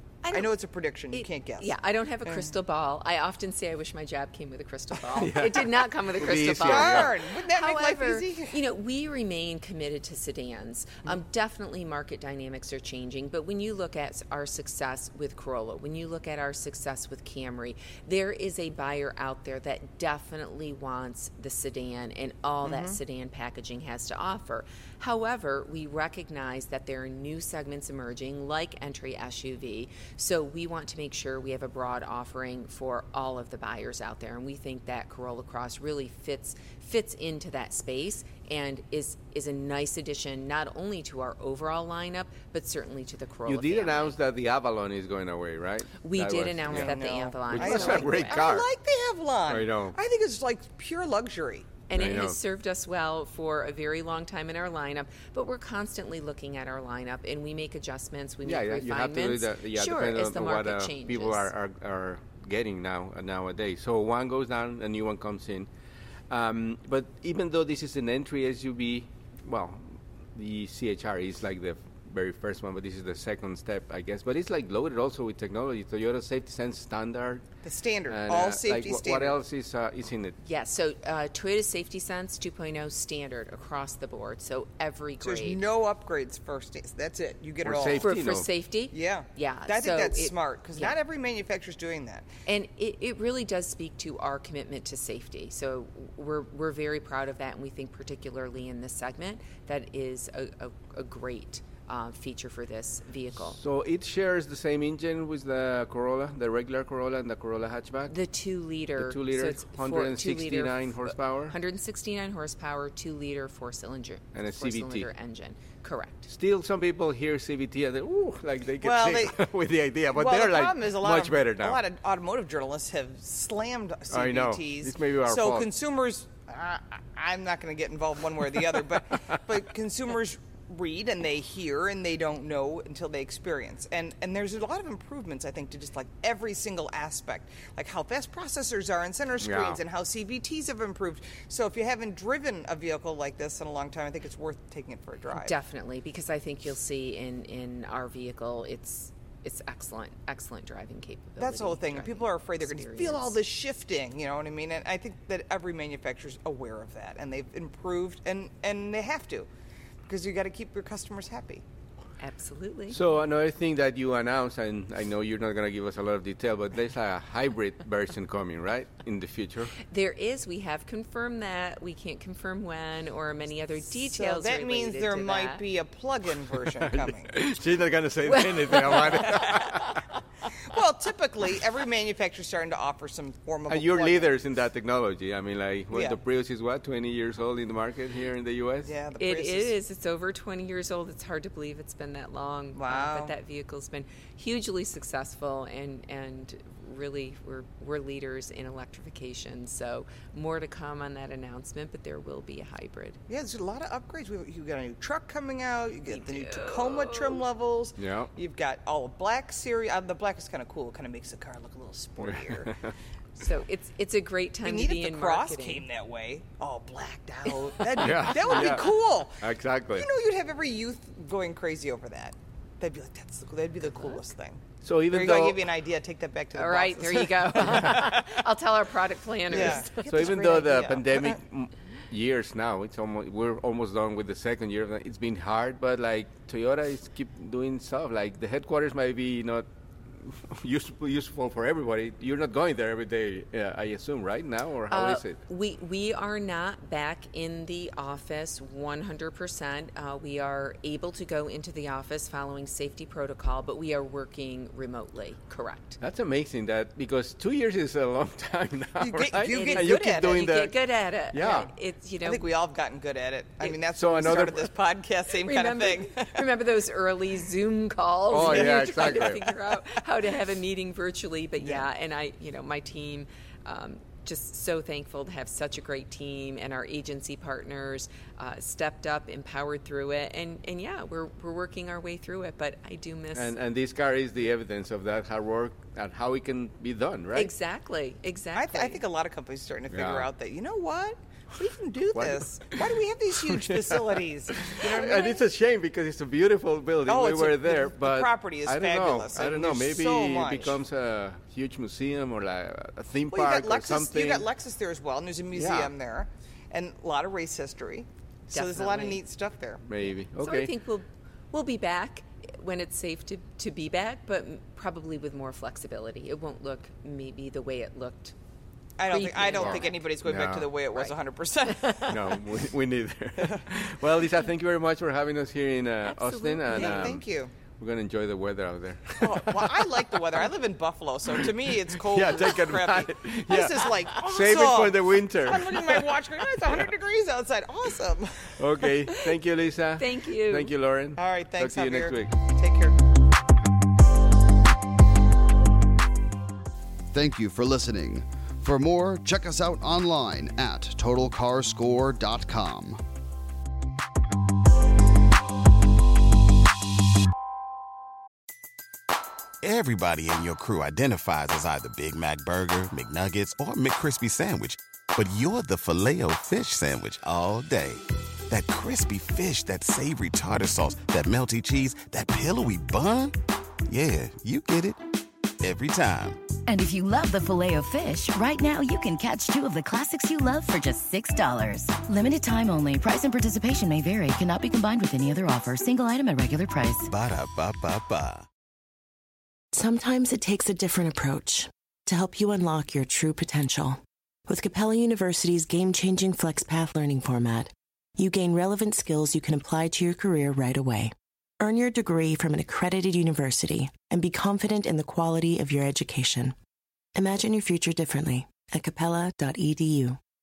I, don't- know it's a prediction. You It- can't guess. Yeah, I don't have a crystal ball. I often say I wish my job came with a crystal ball. It did not come with a crystal ball. yeah. Darn! Wouldn't that make life However, easy? you know, we remain committed to sedans. Um, definitely, market dynamics are changing. But when you look at our success with Corolla, when you look at our success with Camry, there is a buyer out there that definitely wants the sedan and all that sedan packaging has to offer. However, we recognize that there are new segments emerging, like entry SUV. So we want to make sure we have a broad offering for all of the buyers out there, and we think that Corolla Cross really fits fits into that space and is is a nice addition not only to our overall lineup but certainly to the Corolla. You did family. announce that the Avalon is going away, right? We That did was- announce yeah. that the Avalon Which is a going great away. car. I like the Avalon. I know. I think it's like pure luxury. And I it know. has served us well for a very long time in our lineup. But we're constantly looking at our lineup, and we make adjustments. We Yeah, make yeah, you have to do refinements. that. Yeah, sure, depending as on the what market uh, changes. people are, are, are getting now uh, nowadays. So one goes down, a new one comes in. Um, but even though this is an entry SUV, well, the CHR is like the very first one, but this is the second step, I guess. But it's like loaded also with technology. Toyota Safety Sense standard. The standard, and, all uh, safety like, wh- standard. What else is uh, is in it? Yes, so uh, Toyota Safety Sense 2.0 standard across the board. So every So there's no upgrades first. days. That's it. You get For it all. safety. for, you for know. safety? Yeah. Yeah. I think so that's it- smart because yeah. not every manufacturer's doing that. And it, it really does speak to our commitment to safety. So we're, we're very proud of that, and we think, particularly in this segment, that is a, a, a great uh, feature for this vehicle. So it shares the same engine with the Corolla, the regular Corolla and the Corolla hatchback. The two liter, The two liter, so it's four- 169 two-liter, horsepower? 169 horsepower, two liter, four cylinder, And a four CVT. cylinder engine. Correct. Still, some people hear CVT and they, ooh, like they get Well, sick they- with the idea, but well, they're the like problem is a lot much of, better now. A lot of automotive journalists have slammed CVTs. I know. This may be our so fault. consumers, uh, I'm not going to get involved one way or the other, but but consumers read and they hear and they don't know until they experience. And and there's a lot of improvements I think to just like every single aspect, like how fast processors are and center screens Yeah. and how CVTs have improved. So if you haven't driven a vehicle like this in a long time, I think it's worth taking it for a drive. Definitely, because I think you'll see in, in our vehicle, it's it's excellent, excellent driving capability. That's the whole thing. People are afraid they're going to feel all this shifting. You know what I mean? And I think that every manufacturer's aware of that, and they've improved, and and they have to, because you got to keep your customers happy. Absolutely. So another thing that you announced, and I know you're not going to give us a lot of detail, but there's a hybrid version coming, right, in the future. There is. We have confirmed that. We can't confirm when or many other details. so that means there to might that. be a plug-in version coming. She's not going to say anything about it. well, typically every manufacturer's starting to offer some form of. And you're plug-in. leaders in that technology. I mean, like, when Yeah. the Prius is what, 20 years old in the market here in the U.S. Yeah, the It Prius is. It's over 20 years old. It's hard to believe it's been that long. uh, Wow. but that vehicle's been hugely successful, and and really we're we're leaders in electrification. So more to come on that announcement, but there will be a hybrid. Yeah, there's a lot of upgrades. We, you got a new truck coming out. You get the new Tacoma trim levels. Yeah. You've got all black series. Uh, the black is kind of cool. It kind of makes the car look a little sportier. So it's it's a great time need to be if the in cross marketing. came that way, all blacked out. That'd be, Yeah, that would yeah. be cool. Exactly. You know, you'd have every youth going crazy over that. They'd be like, "That's the, that'd be the coolest thing." So even there you go. I though give you an idea. Take that back to the All right, bosses. there you go. I'll tell our product planners. Yeah. So even great though the pandemic years now, it's almost we're almost done with the second year. It's been hard, but like Toyota is keep doing stuff. Like the headquarters might be not useful useful for everybody. You're not going there every day, uh, I assume, right now, or how is Uh, it? We we are not back in the office 100%. Uh, we are able to go into the office following safety protocol, but we are working remotely. Correct. That's amazing. That because two years is a long time now, You get- right? you get and good you keep at it. doing you the get good at it. Yeah. It's you know. I think we all have gotten good at it. I It- mean, that's So so another- started this podcast. Same remember, kind of thing. remember those early Zoom calls? Oh, yeah, exactly. To figure out how to have a meeting virtually, but yeah, and I, you know, my team. Um, just so thankful to have such a great team and our agency partners uh, stepped up, empowered through it, and and yeah, we're we're working our way through it. But I do miss and and this car is the evidence of that hard work and how it can be done, right? exactly, I, exactly. th- I think a lot of companies are starting to figure Yeah. out that you know what we can do Why- this. Why do we have these huge facilities? You know what I And it's a shame because it's a beautiful building. Oh, we it's a- were the- but the property is I don't fabulous, know. I don't know. Maybe so it becomes a huge museum or like a theme well, you park got or Lexus. something. You got Lexus there as well, and there's a museum Yeah. there, and a lot of race history. So there's a lot of neat stuff there. Maybe. Okay. So I think we'll we'll be back when it's safe to, to be back, but probably with more flexibility. It won't look maybe the way it looked I don't think I don't think anybody's going back to the way it was 100. percent no, we, we neither. well, Lisa, thank you very much for having us here in uh, Austin. And, um, thank you. We're going to enjoy the weather out there. Oh, well, I like the weather. I live in Buffalo, so to me it's cold. Yeah, and take crappy. advantage. This Yeah. is like awesome. Save it for the winter. I'm looking at my watch. Going, oh, it's 100 degrees outside. Awesome. okay. Thank you, Lisa. Thank you. Thank you, Lauren. All right, thanks. Talk to you next week. Take care. Thank you for listening. For more, check us out online at totalcarscore.com. Everybody in your crew identifies as either Big Mac Burger, McNuggets, or McCrispy Sandwich. But you're the filet fish Sandwich all day. That crispy fish, that savory tartar sauce, that melty cheese, that pillowy bun. Yeah, you get it. Every time. And if you love the filet of fish, right now you can catch two of the classics you love for just $6. Limited time only. Price and participation may vary. Cannot be combined with any other offer. Single item at regular price. Ba-da-ba-ba-ba. Sometimes it takes a different approach to help you unlock your true potential. With Capella University's game changing FlexPath learning format, you gain relevant skills you can apply to your career right away. Earn your degree from an accredited university and be confident in the quality of your education. Imagine your future differently at capella.edu.